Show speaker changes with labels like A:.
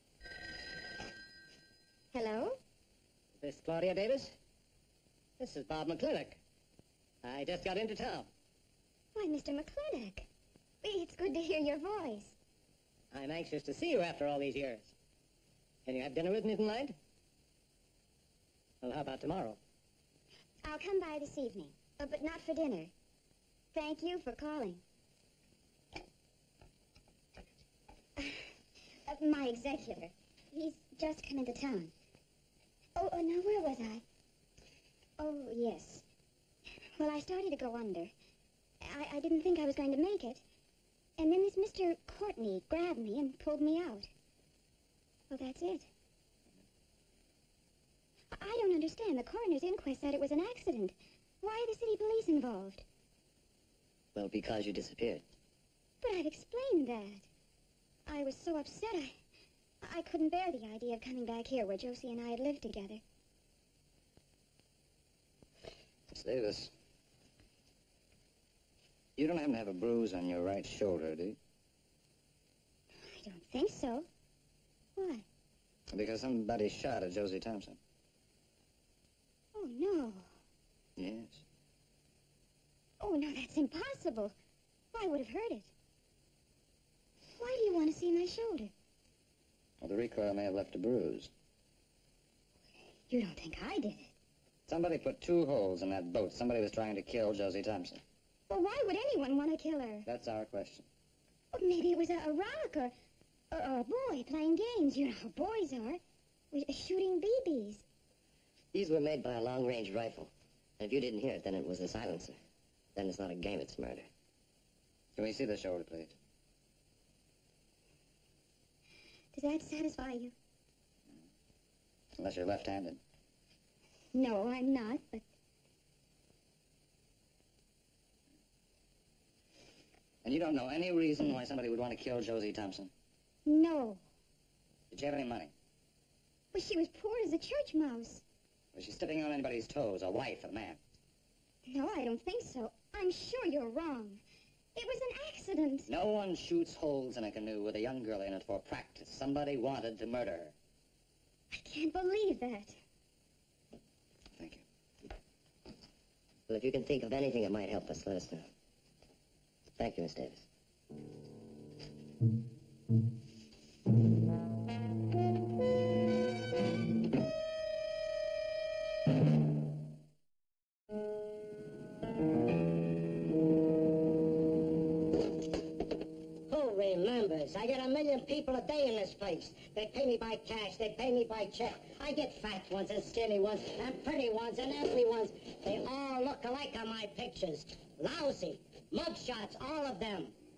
A: This is Bob McClintock. I just got into town.
B: Why, Mr. McClintock. It's good to hear your voice.
A: I'm anxious to see you after all these years. Can you have dinner with me tonight? Well, how about tomorrow?
B: I'll come by this evening. Uh, but not for dinner. Thank you for calling. Uh, my executor. He's just come into town. Oh, oh, now where was I? Oh, yes. Well, I started to go under. I, I didn't think I was going to make it. And then this Mr. Courtney grabbed me and pulled me out. Well, that's it. I- I don't understand. The coroner's inquest said it was an accident. Why are the city police involved?
C: Well, because you disappeared.
B: But I've explained that. I was so upset I... I couldn't bear the idea of coming back here where Josie and I had lived together.
D: Miss Davis. You don't happen to have a bruise on your right shoulder, do you?
B: I don't think so. Why?
D: Because somebody shot at Josie Thompson.
B: Oh, no.
D: Yes.
B: Oh, no, that's impossible. I would have heard it. Why do you want to see my shoulder?
D: Well, the recoil may have left a bruise.
B: You don't think I did it?
D: Somebody put two holes in that boat. Somebody was trying to kill Josie Thompson.
B: Well, why would anyone want to kill her?
D: That's our question.
B: Well, maybe it was a, a rock or, or, a boy playing games. You know how boys are. With- uh, Shooting BBs.
C: These were made by a long-range rifle. And if you didn't hear it, then it was a silencer. Then it's not a game, it's murder.
D: Can we see the shoulder, please?
B: Does that satisfy you?
D: Unless you're left-handed.
B: No, I'm not, but
D: And you don't know any reason why somebody would want to kill Josie Thompson?
B: no.
D: Did you have any money?
B: But she was poor as a church mouse.
D: Was she stepping on anybody's toes, a wife, a man?
B: No, I don't think so. I'm sure you're wrong. It was an accident.
D: No one shoots holes in a canoe with a young girl in it for practice. Somebody wanted to murder her.
B: I can't believe that.
D: Thank you.
C: Well, if you can think of anything that might help us, let us know. Thank you, Miss Davis.
E: They pay me by cash. They pay me by check. I get fat ones and skinny ones and pretty ones and ugly ones. They all look alike on my pictures. Lousy. Mugshots, all of them.